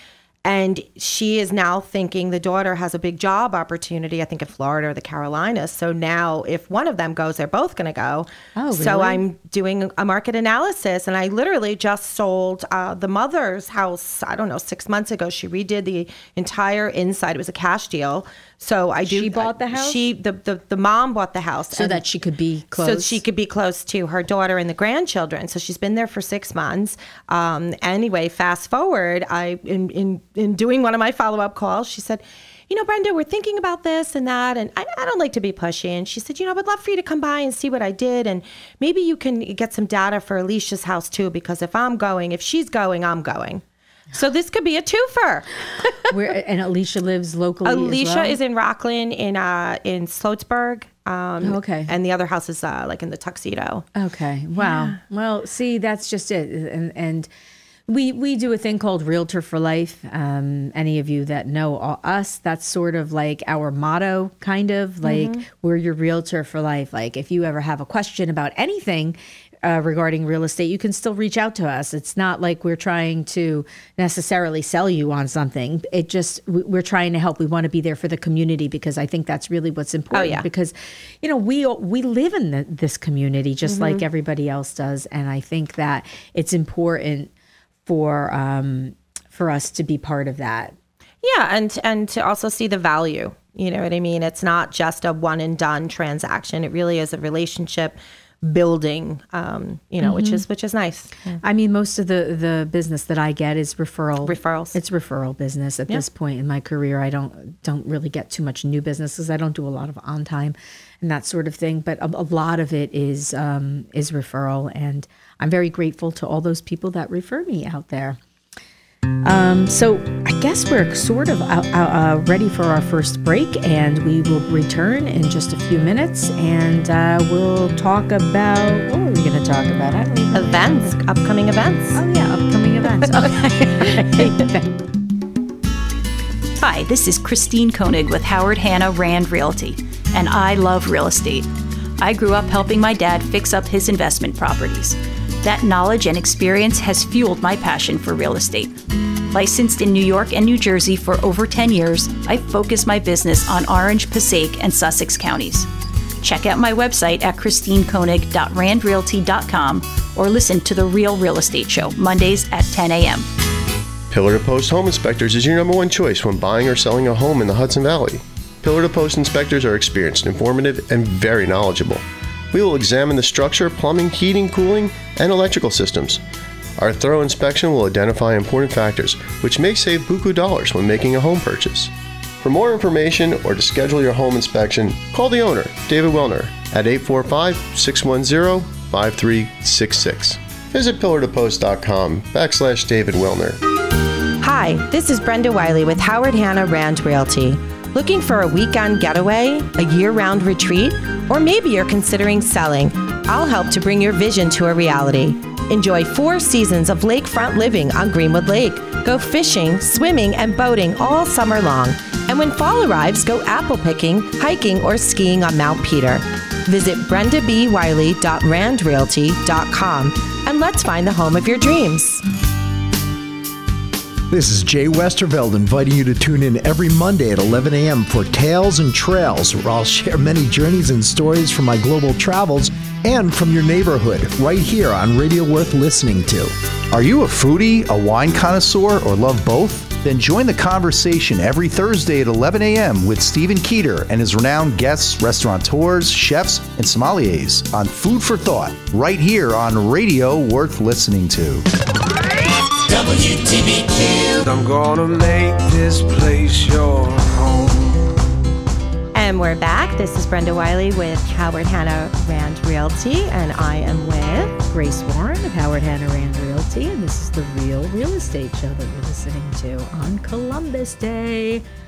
And she is now thinking the daughter has a big job opportunity, I think in Florida or the Carolinas. So now, if one of them goes, they're both going to go. Oh, really? So? I'm doing a market analysis, and I literally just sold uh, the mother's house. I don't know, six months ago. She redid the entire inside. It was a cash deal. So I do. She bought the house? She the the, the mom bought the house so that she could be close so she could be close to her daughter and the grandchildren. So she's been there for six months. Um, anyway, fast forward, I in in in doing one of my follow up calls, she said. You know, Brenda, we're thinking about this and that, and I, I don't like to be pushy. And she said, You know, I would love for you to come by and see what I did, and maybe you can get some data for Alicia's house too, because if I'm going, if she's going, I'm going. So this could be a twofer. Where and Alicia lives locally. Alicia well? is in Rockland in uh in Sloatsburg. Um, Okay. And the other house is uh, like in the Tuxedo. Okay. Wow. Well, see, that's just it, and and we we do a thing called Realtor for Life. Um, any of you that know all- us, that's sort of like our motto, kind of like we're your Realtor for Life. Like if you ever have a question about anything. Uh, regarding real estate, you can still reach out to us. It's not like we're trying to necessarily sell you on something. It just we- we're trying to help. We want to be there for the community because I think that's really what's important. Oh, yeah. Because you know we we live in the, this community just like everybody else does, and I think that it's important for um, for us to be part of that. Yeah, and and to also see the value. You know what I mean? It's not just a one and done transaction. It really is a relationship building. Um, you know, which is which is nice. I mean, most of the the business that I get is referral Referrals. It's referral business at this point in my career. I don't don't really get too much new business because I don't do a lot of on time and that sort of thing. But a, a lot of it is um, is referral, and I'm very grateful to all those people that refer me out there. Um, so I guess we're sort of uh, uh, ready for our first break, and we will return in just a few minutes, and uh, we'll talk about what are we going to talk about? I don't even Events, upcoming events. Oh yeah, upcoming events. Okay. Hi, this is Christine Koenig with Howard Hanna Rand Realty, and I love real estate. I grew up helping my dad fix up his investment properties. That knowledge and experience has fueled my passion for real estate. Licensed in New York and New Jersey for over 10 years, I focus my business on Orange, Passaic, and Sussex counties. Check out my website at christinekoenig.randrealty.com or listen to The Real Real Estate Show, Mondays at 10 a.m. Pillar to Post Home Inspectors is your number one choice when buying or selling a home in the Hudson Valley. Pillar to Post inspectors are experienced, informative, and very knowledgeable. We will examine the structure, plumbing, heating, cooling, and electrical systems. Our thorough inspection will identify important factors, which may save buku dollars when making a home purchase. For more information or to schedule your home inspection, call the owner, David Wilner, at 845 610 5366. Visit pillartopost.com backslash David Wilner. Hi, this is Brenda Wiley with Howard Hanna Rand Realty. Looking for a weekend getaway, a year round retreat, or maybe you're considering selling? I'll help to bring your vision to a reality. Enjoy four seasons of lakefront living on Greenwood Lake. Go fishing, swimming, and boating all summer long. And when fall arrives, go apple picking, hiking, or skiing on Mount Peter. Visit brendabwiley.randrealty.com and let's find the home of your dreams. This is Jay Westerveld inviting you to tune in every Monday at 11 a.m. for Tales and Trails, where I'll share many journeys and stories from my global travels and from your neighborhood, right here on Radio Worth Listening to. Are you a foodie, a wine connoisseur, or love both? Then join the conversation every Thursday at 11 a.m. with Stephen Keeter and his renowned guests, restaurateurs, chefs, and sommeliers on Food for Thought, right here on Radio Worth Listening to. I'm gonna make this place your home. And we're back. This is Brenda Wiley with Howard Hanna Rand Realty, and I am with Grace Warren of Howard Hanna Rand Realty, and this is the Real Real Estate Show that you're listening to on Columbus Day.